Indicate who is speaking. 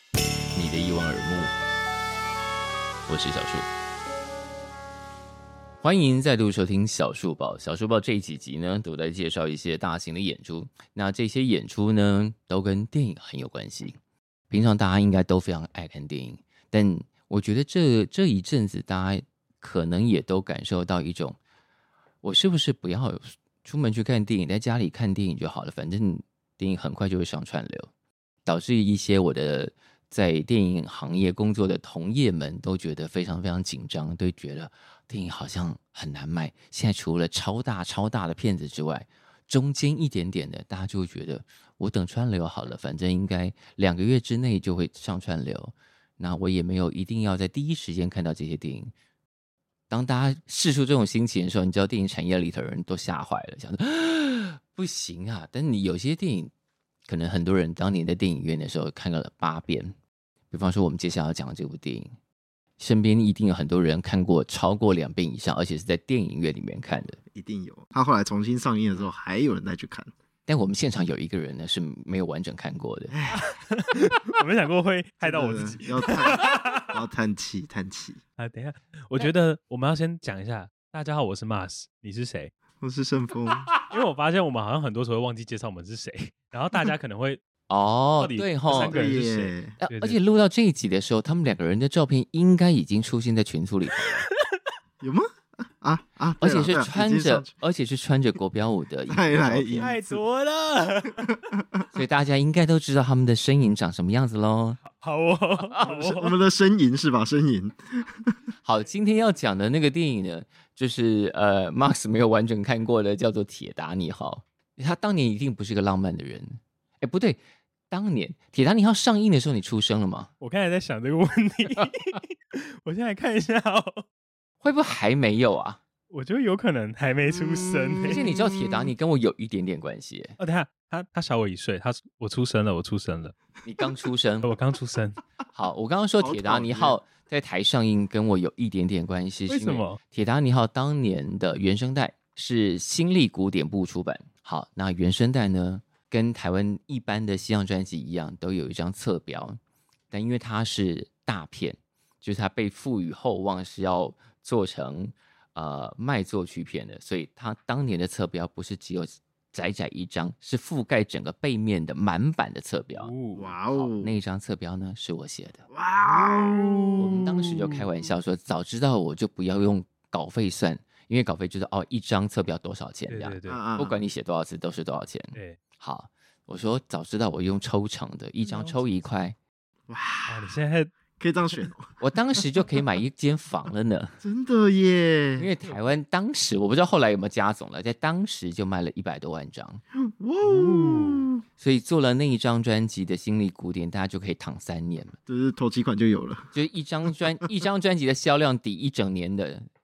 Speaker 1: 你的一望而目，我是小树。欢迎再度收听小树报。小树报这几集呢，都在介绍一些大型的演出。那这些演出呢，都跟电影很有关系。平常大家应该都非常爱看电影，但我觉得这这一阵子，大家可能也都感受到一种，我是不是不要出门去看电影，在家里看电影就好了？反正电影很快就会上串流，导致一些我的在电影行业工作的同业们都觉得非常非常紧张，都觉得。电影好像很难卖。现在除了超大超大的片子之外，中间一点点的，大家就会觉得我等川流好了，反正应该两个月之内就会上川流。那我也没有一定要在第一时间看到这些电影。当大家试出这种心情的时候，你知道电影产业里头人都吓坏了，想说不行啊！但你有些电影，可能很多人当年在电影院的时候看了八遍，比方说我们接下来要讲的这部电影。身边一定有很多人看过超过两遍以上，而且是在电影院里面看的。
Speaker 2: 一定有。他后来重新上映的时候，还有人再去看。
Speaker 1: 但我们现场有一个人呢是没有完整看过的，
Speaker 2: 哎
Speaker 3: 我没想 过会害到我自己
Speaker 2: 己，要叹， 要叹气，叹气。
Speaker 3: 啊！等一下，我觉得我们要先讲一下，大家好，我是 Mars，你是谁？
Speaker 2: 我是顺风，
Speaker 3: 因为我发现我们好像很多时候会忘记介绍我们是谁，然后大家可能会
Speaker 1: 哦
Speaker 3: 到，底
Speaker 1: 对
Speaker 3: 这
Speaker 1: 吼
Speaker 3: 三。个人是
Speaker 2: 对
Speaker 3: 谁
Speaker 2: 耶？
Speaker 1: 啊
Speaker 3: 哦对对
Speaker 1: 而且录到这一集的时候，他们两个人的照片应该已经出现在群组里，
Speaker 2: 有吗？啊啊！
Speaker 1: 而
Speaker 2: 对
Speaker 1: 且
Speaker 2: 了
Speaker 1: 是
Speaker 2: 对了已
Speaker 1: 穿
Speaker 2: 经
Speaker 1: 着
Speaker 2: 上去，哎
Speaker 1: 而且是穿着国标舞 的衣服
Speaker 2: 再来
Speaker 1: 照
Speaker 2: 一
Speaker 1: 片，
Speaker 3: 太 多了，
Speaker 1: 所以大家应该都知道他们的身影长什么样子喽。
Speaker 3: 好哦，好
Speaker 2: 是 我
Speaker 3: 哦，
Speaker 2: 们的呻吟是吧？呻吟，
Speaker 1: 好，今天要讲的那个电影呢，就是呃，Max 没有完整看过的，叫做《铁达尼号》。他当年一定不是个浪漫的人，哎，不对，当年《铁达尼号》上映的时候，你出生了吗？
Speaker 3: 我刚才在想这个问题， 我现在看一下哦，
Speaker 1: 会不会还没有啊？
Speaker 3: 我觉得有可能还没出生
Speaker 1: 而
Speaker 3: 呢、
Speaker 1: 且嗯你知道铁达尼跟我有一点点关系耶，
Speaker 3: 哦，等一下，他他小我一岁，他我出生了，我出生了，
Speaker 1: 你刚出 生。
Speaker 3: 我刚出 生，
Speaker 1: 好，我刚刚说
Speaker 2: 好
Speaker 1: 铁达尼号在台上映跟我有一点点关系，
Speaker 3: 为
Speaker 1: 是因
Speaker 3: 什么？
Speaker 1: 铁达尼号当年的原声带是新力古典部出版。好，那原声带呢，跟台湾一般的西洋专辑一样，都有一张侧标，但因为它是大片，就是它被赋予厚望是要做成呃卖座曲片的，所以它当年的侧标不是只有窄窄一张，是覆盖整个背面的满版的侧标。
Speaker 3: 哇，
Speaker 2: 哇
Speaker 1: 好
Speaker 2: 哦，
Speaker 1: 那一张侧标呢是我写的。
Speaker 2: 哇哦，
Speaker 1: 我们当时就开
Speaker 3: 嗯
Speaker 1: 玩笑说，早知道我就不要用稿费算，因为稿费就是哦一张侧标多少钱
Speaker 3: 对
Speaker 1: 这样，
Speaker 3: 对对
Speaker 2: 啊，啊
Speaker 1: 不管你写多少次都是多少钱。
Speaker 3: 对，
Speaker 1: 好，我说早知道我用抽成的，一张抽一块，
Speaker 2: 哇，
Speaker 3: 哇，你现在
Speaker 2: 可以这样选哦，
Speaker 1: 我当时就可以买一间房了 呢。
Speaker 2: 真的耶！
Speaker 1: 因为台湾当时我不知道后来有没有加总了，在当时就卖了一百多万张，
Speaker 2: 哇
Speaker 3: 嗯
Speaker 2: 哦，
Speaker 1: 所以做了那一张专辑的心理古典，大家就可以躺三年嘛，
Speaker 2: 就是头期款就有了，
Speaker 1: 就是一张专一张专辑的销量抵一整年的，